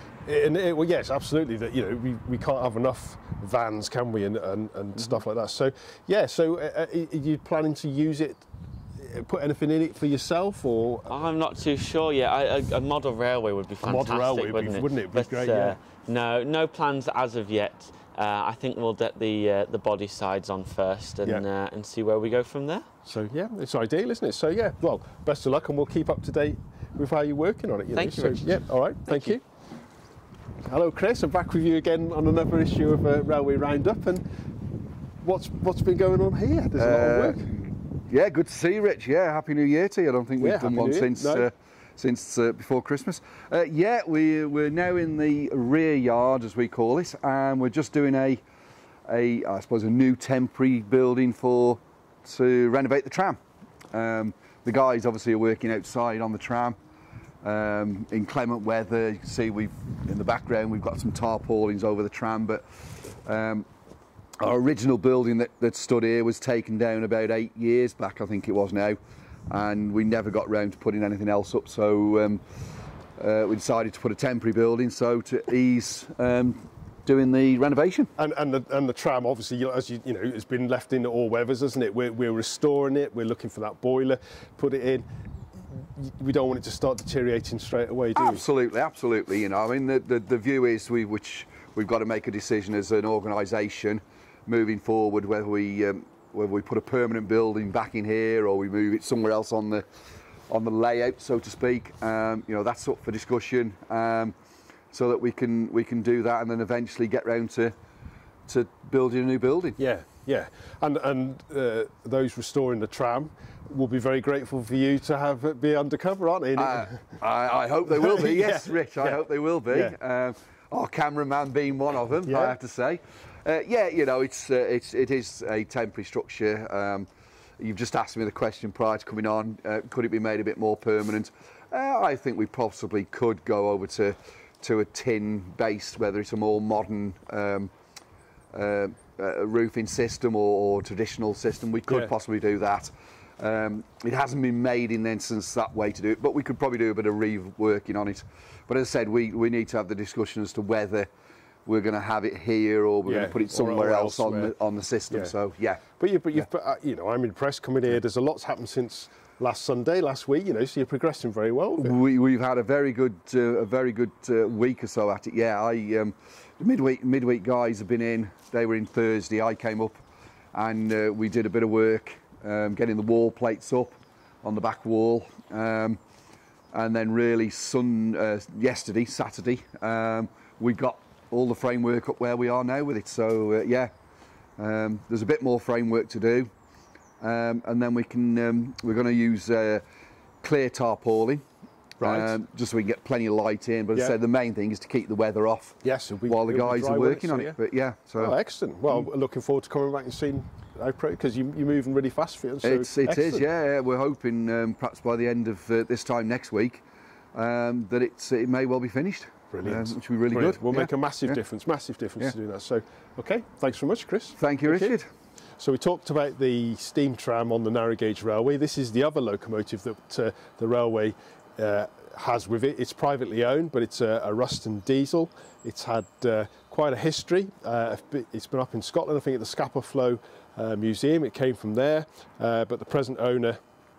And it, well, yes, absolutely. That you know, we, we can't have enough vans, can we, and and, and Mm-hmm. stuff like that. So yeah, so uh, uh, are you planning to use it? Uh, Put anything in it for yourself, or I'm not too sure yet. I, a, a model railway would be model fantastic, railway would be- wouldn't it? wouldn't it? It'd be But, great, uh, yeah. No, no plans as of yet. Uh, I think we'll get the uh, the body sides on first and Yeah. uh, and see where we go from there. so yeah, it's ideal, isn't it? So yeah, well, best of luck, and we'll keep up to date with how you're working on it. You Thank know? you, So, yeah, all right, thank, Thank you. you. Hello, Chris. I'm back with you again on another issue of uh, Railway Roundup, and what's what's been going on here? There's a lot of Uh, work. Yeah, good to see you, Rich. Yeah, happy New Year to you. I don't think we've Yeah, done Happy one New since No. uh, since uh, before Christmas. Uh, yeah, we we're now in the rear yard, as we call it, and we're just doing a a, I suppose, a new temporary building for to renovate the tram. Um, the guys obviously are working outside on the tram um, in clement weather. You can see we've in the background we've got some tarpaulins over the tram, but um, our original building that, that stood here was taken down about eight years back, I think it was now, and we never got round to putting anything else up. So um, uh, we decided to put a temporary building so to ease um, doing the renovation. And, and, the, and the tram, obviously, as you, you know, it's been left in all weathers, hasn't it? We're, we're restoring it. We're looking for that boiler, put it in. We don't want it to start deteriorating straight away, do we? Absolutely, absolutely. You know, I mean, the, the, the view is we, which we've got to make a decision as an organisation moving forward whether we um, whether we put a permanent building back in here or we move it somewhere else on the on the layout, so to speak. Um, you know, that's up for discussion. Um, so that we can we can do that and then eventually get round to to building a new building. Yeah, yeah. And and uh, those restoring the tram will be very grateful for you to have it be undercover, aren't they? Uh, I, I hope they will be. Yes, Yeah, Rich. I yeah. hope they will be. Yeah. Um, our cameraman being one of them, Yeah. I have to say. Uh, yeah, you know, it's uh, it's it is a temporary structure. Um, you've just asked me the question prior to coming on. Uh, could it be made a bit more permanent? Uh, I think we possibly could go over to to a tin based, whether it's a more modern. Um, uh, uh, roofing system or, or traditional system, we could Yeah. possibly do that. Um, it hasn't been made in essence that way to do it, but we could probably do a bit of reworking on it. But as I said, we, we need to have the discussion as to whether we're going to have it here or we're Yeah, going to put it somewhere else on the on the system. Yeah. So yeah, But you, but you've, put, uh, you know, I'm impressed coming here. There's a lot's happened since last Sunday, last week. You know, so you're progressing very well. we, we've had a very good uh, a very good uh, week or so at it. Yeah, I um, the midweek midweek guys have been in. They were in Thursday. I came up and uh, we did a bit of work um, getting the wall plates up on the back wall. Um, and then really sun uh, yesterday Saturday um, we got all the framework up where we are now with it. So uh, yeah, um, there's a bit more framework to do. Um, and then we can um, we're going to use uh, clear tarpaulin Right. um, just so we can get plenty of light in but as Yeah. I said the main thing is to keep the weather off Yes, while the guys are it? working So, on yeah. it but yeah so Oh, excellent. Well, looking forward to coming back and seeing because you, you're moving really fast for it. So it's it is excellent. yeah, yeah we're hoping um, perhaps by the end of uh, this time next week um, that it's it may well be finished Brilliant. um, which will be really Brilliant. good Will yeah. make a massive Yeah. difference, massive difference to doing that. So, okay, thanks very much, Chris. thank you Richard So we talked about the steam tram on the narrow gauge railway. This is the other locomotive that uh, the railway uh, has with it. It's privately owned, but it's a, a Ruston diesel. It's had uh, quite a history. Uh, it's been up in Scotland, I think, at the Scapa Flow uh, Museum. It came from there, uh, but the present owner